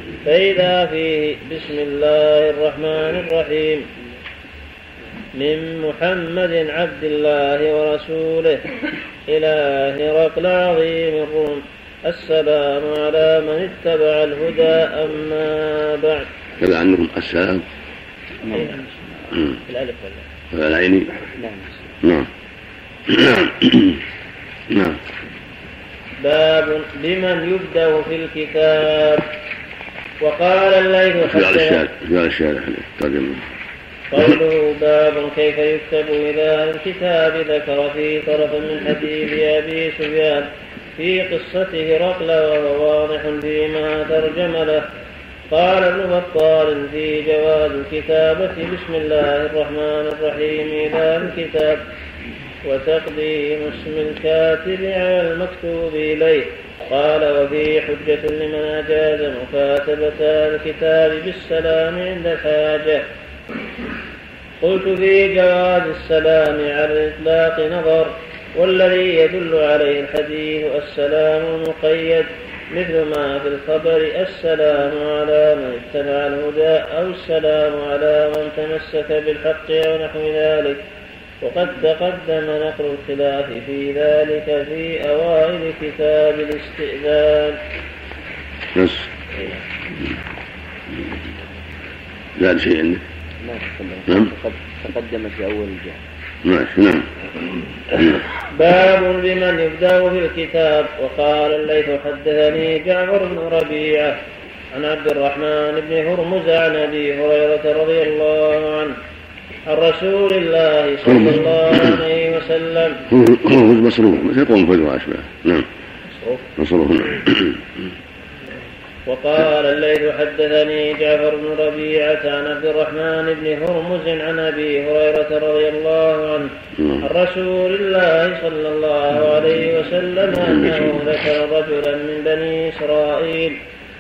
فإذا فيه بسم الله الرحمن الرحيم. من محمد عبد الله ورسوله إلى هرقل عظيم الروم. السلام على من اتبع الهدى أما بعد. كذا عنكم السلام. نعم الألف ولا العين. نعم. نعم. نعم. باب بمن يبدأ في الكتاب. وقال الليث في على الشارع على الشارع قوله باب كيف يكتب إلى الكتاب ذكر في طرف من حديث أبي سفيان في قصة هرقل وهو واضح فيما ترجم له. قال ابن بطال في جواز الكتابة بسم الله الرحمن الرحيم إلى الكتاب. وتقديم اسم الكاتب على المكتوب إليه. قال وفيه حجة لمن أجاز مكاتبة الكتاب بالسلام عند الحاجة قلت في جواز السلام على الإطلاق نظر. والذي يدل عليه الحديث السلام مقيد مثل ما في الخبر السلام على من اتبع الهدى أو السلام على من تمسك بالحق أو نحو ذلك. وقد تقدم نقل الخلاف في ذلك في أوائل كتاب الاستئذان. بس زاد شيء عندك؟ نعم. تقدم في أول الجهة. ماشي نعم. باب بمن يبدأ في الكتاب. وقال الليث حدثني جعفر بن ربيعة عن عبد الرحمن بن هرمز عن أبي هريرة رضي الله عنه عن رسول الله صلى الله عليه وسلم. مصروف. يقوم في واشبه نعم. مصروف. نعم. وقال الليث حدثني جعفر بن ربيعة عن عبد الرحمن بن هرمز عن أبي هريرة رضي الله عنه. عن رسول الله صلى الله عليه وسلم أنه ذكر رجلا من بني إسرائيل.